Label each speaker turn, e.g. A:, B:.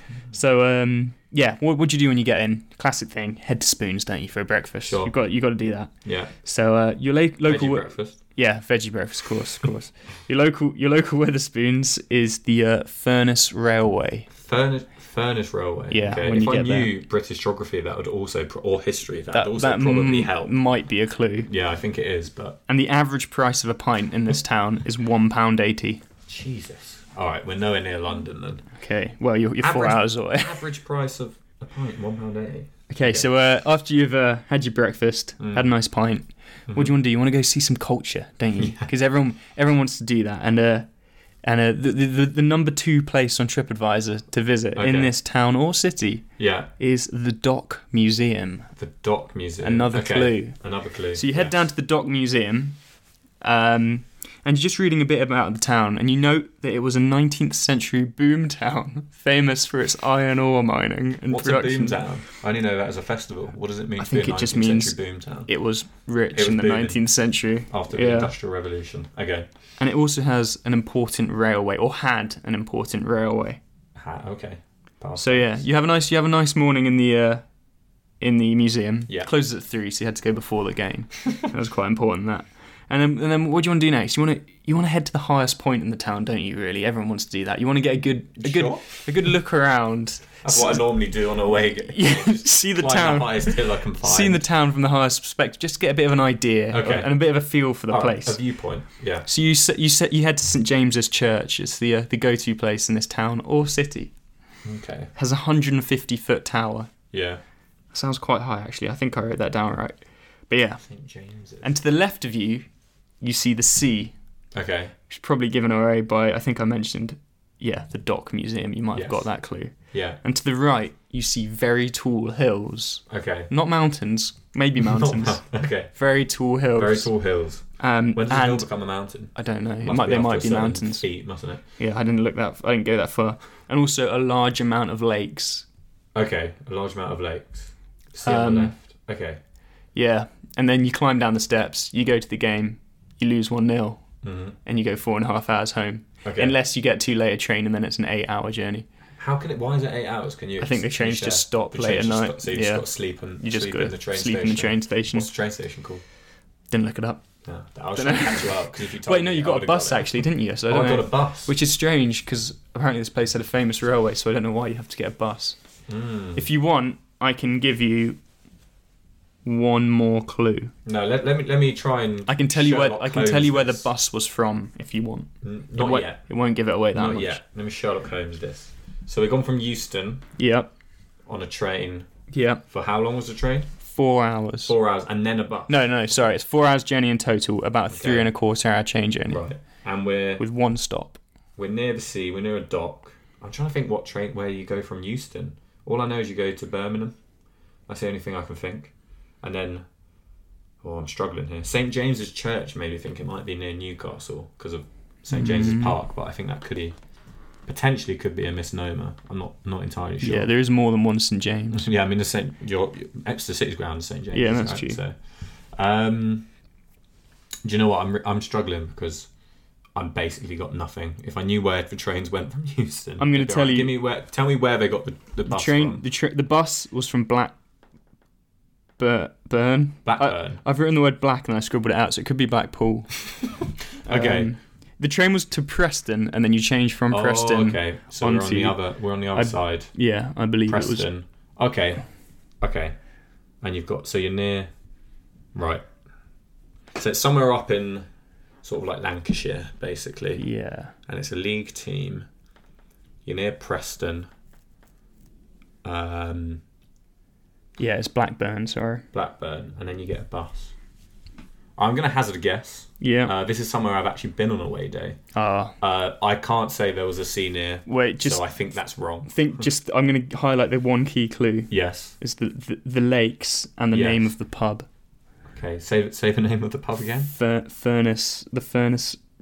A: So, um, yeah, what would you do when you get in? Classic thing, head to spoons, don't you, for a breakfast?
B: Sure.
A: You've got you got to do that.
B: Yeah,
A: So uh, your la- local,
B: veggie breakfast.
A: yeah, veggie breakfast, of course, of course. your local, your local Weatherspoons is the uh, Furnace Railway.
B: Furnace, furnace railway.
A: Yeah,
B: Okay.
A: when
B: if
A: you
B: I
A: get there.
B: knew British geography, that would also pro- or history, that,
A: That
B: would also
A: that
B: probably
A: m-
B: help.
A: might be a clue.
B: Yeah, I think it is, but
A: And the average price of a pint in this town is one pound eighty.
B: Jesus. All right, we're nowhere near London then.
A: Okay, well you're, you're four
B: Average-
A: hours away.
B: Average price of a pint, one pound eighty.
A: Okay, so uh, after you've uh, had your breakfast,
B: Mm.
A: had a nice pint,
B: Mm-hmm.
A: what do you want to do? You want to go see some culture, don't you? Because everyone everyone wants to do that, and uh, and uh, the, the the- the number two place on TripAdvisor to visit in
B: Okay.
A: this town or city
B: Yeah,
A: is the Dock Museum.
B: the Dock Museum.
A: Another
B: Okay,
A: clue.
B: Another clue.
A: So you head down to the Dock Museum, um, And you're just reading a bit about the town, and you note that it was a 19th century boom town, famous for its iron ore mining and
B: What's a boom
A: production.
B: town? I only know that as a festival. What does it mean
A: I
B: to be a
A: think it
B: 19th
A: just
B: century
A: means-
B: boom town?
A: It was rich
B: It was
A: in the
B: booming.
A: 19th century.
B: After the
A: yeah.
B: Industrial Revolution. Okay.
A: And it also has an important railway, or had an important railway.
B: Ha, okay. Pass.
A: So yeah, you have a nice you have a nice morning in the uh, in the museum.
B: Yeah.
A: Closes at three, so you had to go before the game. that was quite important that. And then, and then what do you want to do next? You want to you want to head to the highest point in the town, don't you? Really, everyone wants to do that. You want to get a good a good
B: Sure.
A: a good look around.
B: That's what I normally do on a way.
A: Yeah, see the
B: Climb
A: town,
B: the highest hill I can find.
A: seeing the town from the highest perspective, just to get a bit of an idea
B: Okay.
A: and a bit of a feel for the
B: Oh,
A: place.
B: A viewpoint. Yeah.
A: So you s- you s- you head to St James's Church. It's the uh, the go to place in this town or city.
B: Okay.
A: Has a 150 foot tower.
B: Yeah.
A: Sounds quite high actually. I think I wrote that down right. But yeah,
B: St James's.
A: and to the left of you, you see the sea,
B: Okay.
A: which is probably given away by I think I mentioned, yeah, the Dock Museum. You might have got
B: Yes.
A: that clue.
B: Yeah.
A: And to the right, you see very tall hills,
B: Okay.
A: not mountains, maybe
B: Not
A: mountains.
B: mou- okay.
A: very tall hills.
B: Very tall hills.
A: Um,
B: When does a hill
A: and
B: become a mountain?
A: I don't know. It
B: Must
A: might, there
B: after
A: might
B: a
A: be
B: certain
A: mountains.
B: Feet, mustn't it?
A: Yeah, I didn't look that. I didn't go that far. And also a large amount of lakes.
B: Okay. A large amount of lakes. See on
A: Um,
B: the left. Okay.
A: Yeah, and then you climb down the steps. You go to the game. You lose one 0
B: hmm
A: and you go four and a half hours home.
B: Okay.
A: Unless you get too late a train, and then it's an eight-hour journey.
B: How can it? Why is it eight hours? Can you?
A: I think they
B: you
A: changed to
B: share?
A: stop
B: They
A: late
B: changed
A: at
B: to
A: night,
B: stop- so you
A: yeah.
B: just got to sleep and
A: You just
B: sleep
A: go
B: in the train
A: sleep
B: station.
A: in the train station.
B: What's the train station called?
A: Didn't look it up.
B: No, I was
A: Dunno.
B: trying to catch you out because if you told
A: Wait, no,
B: me,
A: you
B: I
A: got a
B: would've
A: bus
B: it.
A: actually, didn't you? So I
B: Oh,
A: don't
B: I got
A: know.
B: a bus.
A: Which is strange because apparently this place had a famous railway, so I don't know why you have to get a bus.
B: Mm.
A: If you want, I can give you one more clue.
B: No, let, let me let me try and.
A: I can tell you where
B: Sherlock
A: I can tell you where the
B: Holmes
A: bus was from if you want.
B: this. N-
A: it
B: Not
A: won't,
B: yet.
A: It won't give it away that
B: Not
A: much.
B: yet. Let me Sherlock Holmes this. So we've gone from Euston
A: Yep.
B: on a train
A: Yep.
B: for how long was the train?
A: Four hours.
B: Four hours, and then a bus.
A: No, no, sorry. It's four hours journey in total, about a three and a quarter hour train journey
B: Right. And we're
A: with one stop.
B: we're near the sea. We're near a dock. I'm trying to think what train where you go from Euston. All I know is you go to Birmingham. That's the only thing I can think. And then, oh, I'm struggling here. St James's Church made me think it might be near Newcastle because of St James's Park, but I think that could be potentially could be a misnomer. I'm not not entirely sure.
A: Yeah, there is more than one St James.
B: Yeah, I mean the Saint your your- Exeter City's ground is Saint James.
A: Yeah, that's
B: right?
A: true.
B: So, um, do you know what? I'm I'm struggling because I'm basically got nothing. If I knew where the trains went from Houston,
A: I'm gonna
B: it'd be
A: tell
B: alright.
A: you-
B: Give me where. Tell me where they got the the
A: The
B: bus
A: train,
B: from.
A: the tra- the bus was from Black. Bur- Burn.
B: Blackburn.
A: I, have written the word black and I scribbled it out, so it could be Blackpool.
B: Okay.
A: Um, the train was to Preston, and then you changed from
B: Oh,
A: Preston.
B: okay. So we're on
A: onto-
B: the other. We're on the other
A: I-
B: side.
A: Yeah, I believe it was.
B: Preston. Okay. Okay. And you've got so you're near. Right. So it's somewhere up in sort of like Lancashire, basically.
A: Yeah.
B: and it's a league team. You're near Preston, um,
A: Yeah, it's Blackburn, sorry.
B: Blackburn, and then you get a bus. I'm going to hazard a guess.
A: Yeah.
B: Uh, this is somewhere I've actually been on a away day.
A: Ah.
B: Uh, I can't say there was a sea near,
A: wait, just
B: so I think that's wrong.
A: think, just, I'm going to highlight the one key clue
B: Yes.
A: is the, the, the lakes and the
B: Yes.
A: name of the pub.
B: Okay. Say say the name of the pub again.
A: Fur- furnace, the Furnace